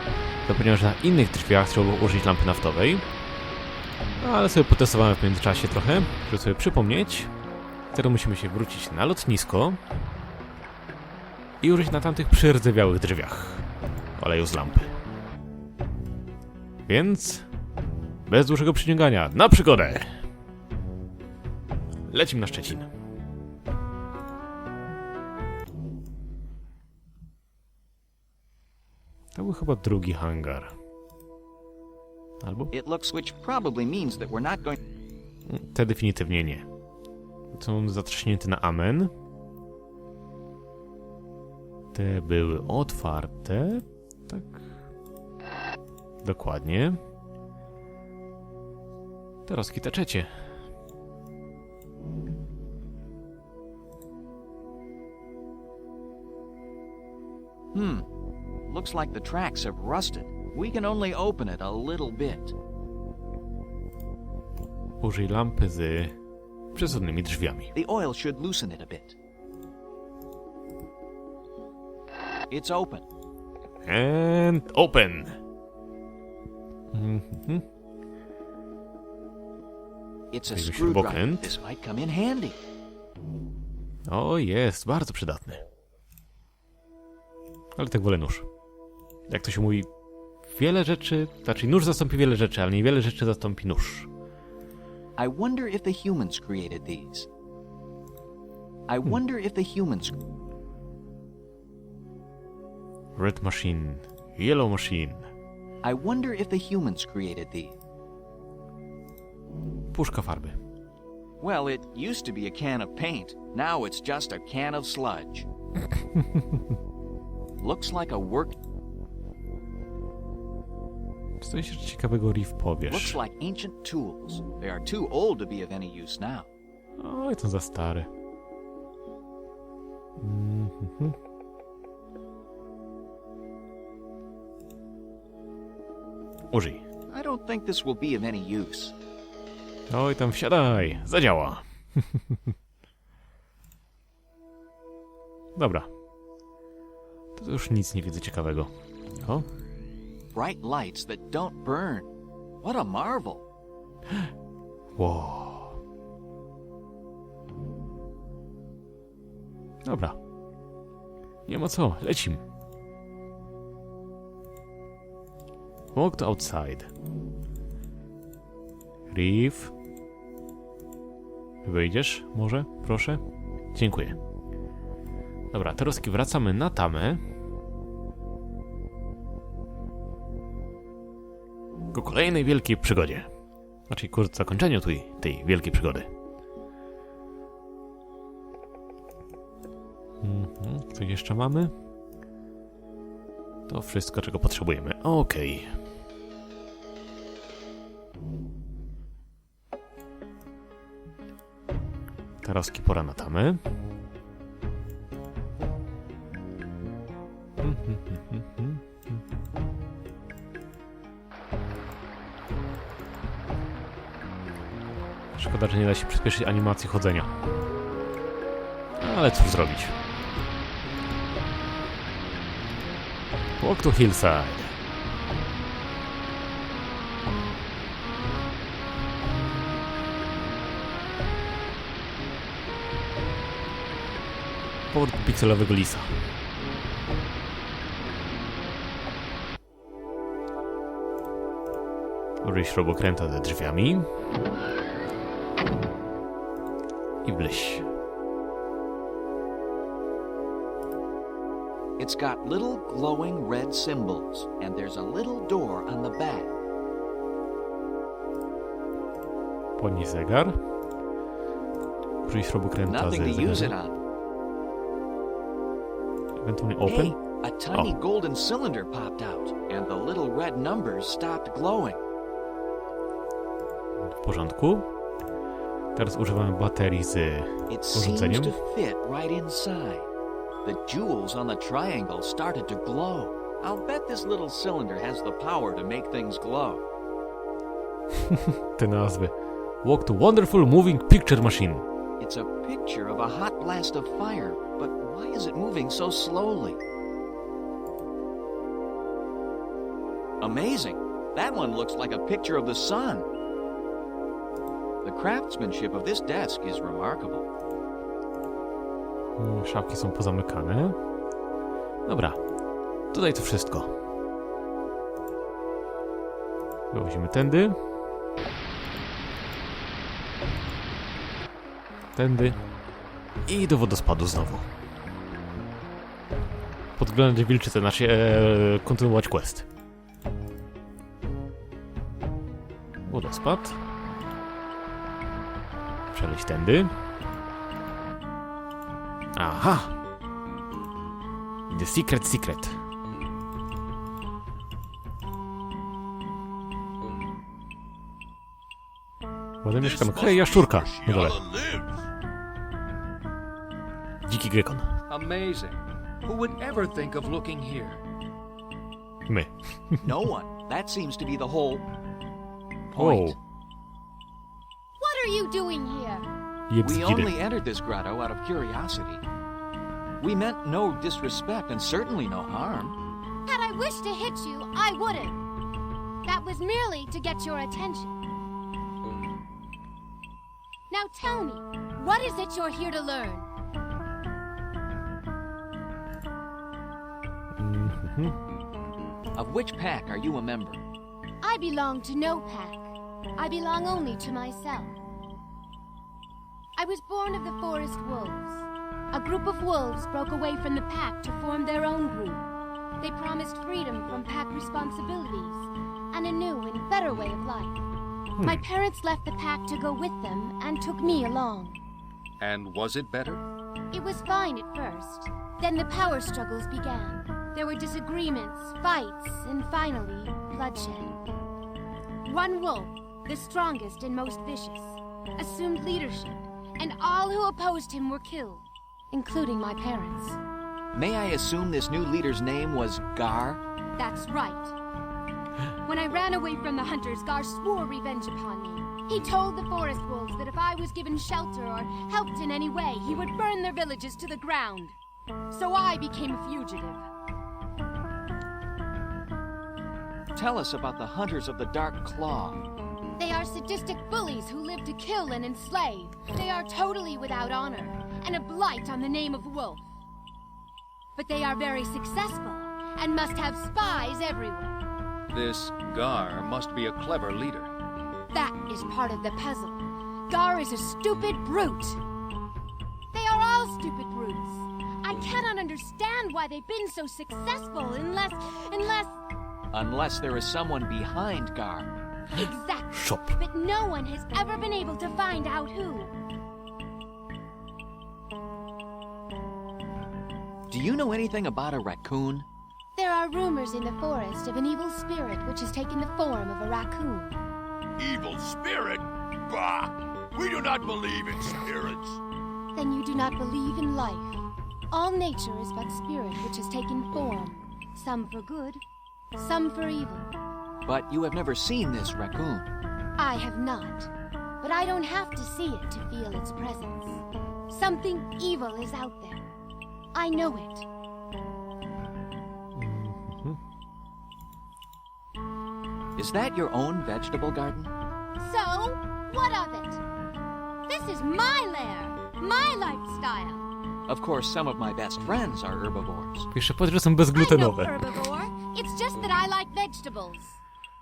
to ponieważ na innych drzwiach trzeba było użyć lampy naftowej. No, ale sobie potestowałem w międzyczasie trochę, żeby sobie przypomnieć. Teraz musimy się wrócić na lotnisko i użyć na tamtych przyrdzewiałych drzwiach oleju z lampy. Więc bez dłuższego przyciągania, na przygodę! Lecimy na Szczecin. To był chyba drugi hangar. Albo? It looks, which probably means that we're not going. Te definitywnie nie. Są zatrzaśnięte na amen. Te były otwarte. Tak. Dokładnie. Teraz te Looks like the tracks have rusted. We can only open it a little bit. Użyj lampy z przesudnymi drzwiami. The oil should loosen it a bit. It's open. And open! Mhm. It's a screwdriver. This might come in handy. O, jest, bardzo przydatny. Ale tak wolę nóż. Jak to się mówi, wiele rzeczy, znaczy nóż zastąpi wiele rzeczy, ale niewiele rzeczy zastąpi nóż. I wonder if the humans created these. I wonder if the humans. Red machine, yellow machine, I wonder if the humans created these. puszka farby. Well, it used to be a can of paint. Now it's just a can of sludge. Looks like a work. Coś ciekawego Riff Looks powiesz. like ancient tools. They are too old to be of any use now. Oj, to za stary. Mhm. Użyj. I don't think this will be of any use. Oj, tam wsiadaj, zadziała. Dobra. To już nic nie widzę ciekawego. O, Bright lights that don't burn. What a marvel. wow. Dobra. Nie ma co, lecim. Walk to outside. Reef. Wyjdziesz, może? Proszę? Dziękuję. Dobra, teraz wracamy na tamę. Ku kolejnej wielkiej przygodzie. Znaczy, ku zakończeniu tej, tej wielkiej przygody. Mhm, co jeszcze mamy? To wszystko, czego potrzebujemy. Okej. Teraz pora na tamę. Szkoda, że nie da się przyspieszyć animacji chodzenia. Ale cóż zrobić. Walk to hillside. Powrót pikselowego lisa. Użyj śrubokręta ze drzwiami. Wleź. It's got little glowing red symbols, and there's a little door on the back. Podnieś zegar. Użyj śrubokręta Nothing to use it on. Ewentualnie open. Hey, a tiny golden cylinder popped out, and the little red numbers stopped glowing. W porządku. Teraz używamy baterii z urządzeniem. to fit right inside. The jewels on the triangle started to glow. I'll bet this little cylinder has the power to make things glow. Te nazwy. Walk to Wonderful Moving Picture Machine. It's a picture of a hot blast of fire, but why is it moving so slowly? Amazing. That one looks like a picture of the sun. The craftsmanship of this desk is remarkable. Mm, Szafki są pozamykane. Dobra, tutaj to wszystko. Wyłazimy tędy. Tędy. I do wodospadu znowu. Pod względem wilczycy, znaczy e, kontynuować quest. Wodospad. Przeleźć tędy. Aha! The Secret Secret. Ładnie mieszkamy. Hej, jaszczurka! No dole. Dziki Gekon. Amazing. Who would ever think of looking here? My. No one. That seems to be the whole O! point. What are you doing here? Jeb We zgiry. only entered this grotto out of curiosity. We meant no disrespect and certainly no harm. Had I wished to hit you, I wouldn't. That was merely to get your attention. Now tell me, what is it you're here to learn? Mhm. Of which pack are you a member? I belong to no pack. I belong only to myself. I was born of the forest wolves. A group of wolves broke away from the pack to form their own group. They promised freedom from pack responsibilities and a new and better way of life. Hmm. My parents left the pack to go with them and took me along. And was it better? It was fine at first. Then the power struggles began. There were disagreements, fights, and finally, bloodshed. One wolf, the strongest and most vicious, assumed leadership, and all who opposed him were killed, including my parents. May I assume this new leader's name was Gar? That's right. When I ran away from the hunters, Gar swore revenge upon me. He told the forest wolves that if I was given shelter or helped in any way, he would burn their villages to the ground. So I became a fugitive. Tell us about the Hunters of the Dark Claw. They are sadistic bullies who live to kill and enslave. They are totally without honor and a blight on the name of Wolf. But they are very successful and must have spies everywhere. This Gar must be a clever leader. That is part of the puzzle. Gar is a stupid brute. They are all stupid brutes. I cannot understand why they've been so successful unless. unless. Unless there is someone behind Gar. Exactly. Shop. But no one has ever been able to find out who. Do you know anything about a raccoon? There are rumors in the forest of an evil spirit which has taken the form of a raccoon. Evil spirit? Bah! We do not believe in spirits. Then you do not believe in life. All nature is but spirit which has taken form, some for good, some for evil. But you have never seen this raccoon. I have not, but I don't have to see it to feel its presence. Something evil is out there. I know it. Mm-hmm. Is that your own vegetable garden? So, what of it? This is my lair, my lifestyle. Of course, some of my best friends are herbivores. Jeszcze powiedz, że są I'm no herbivore. It's just that I like vegetables.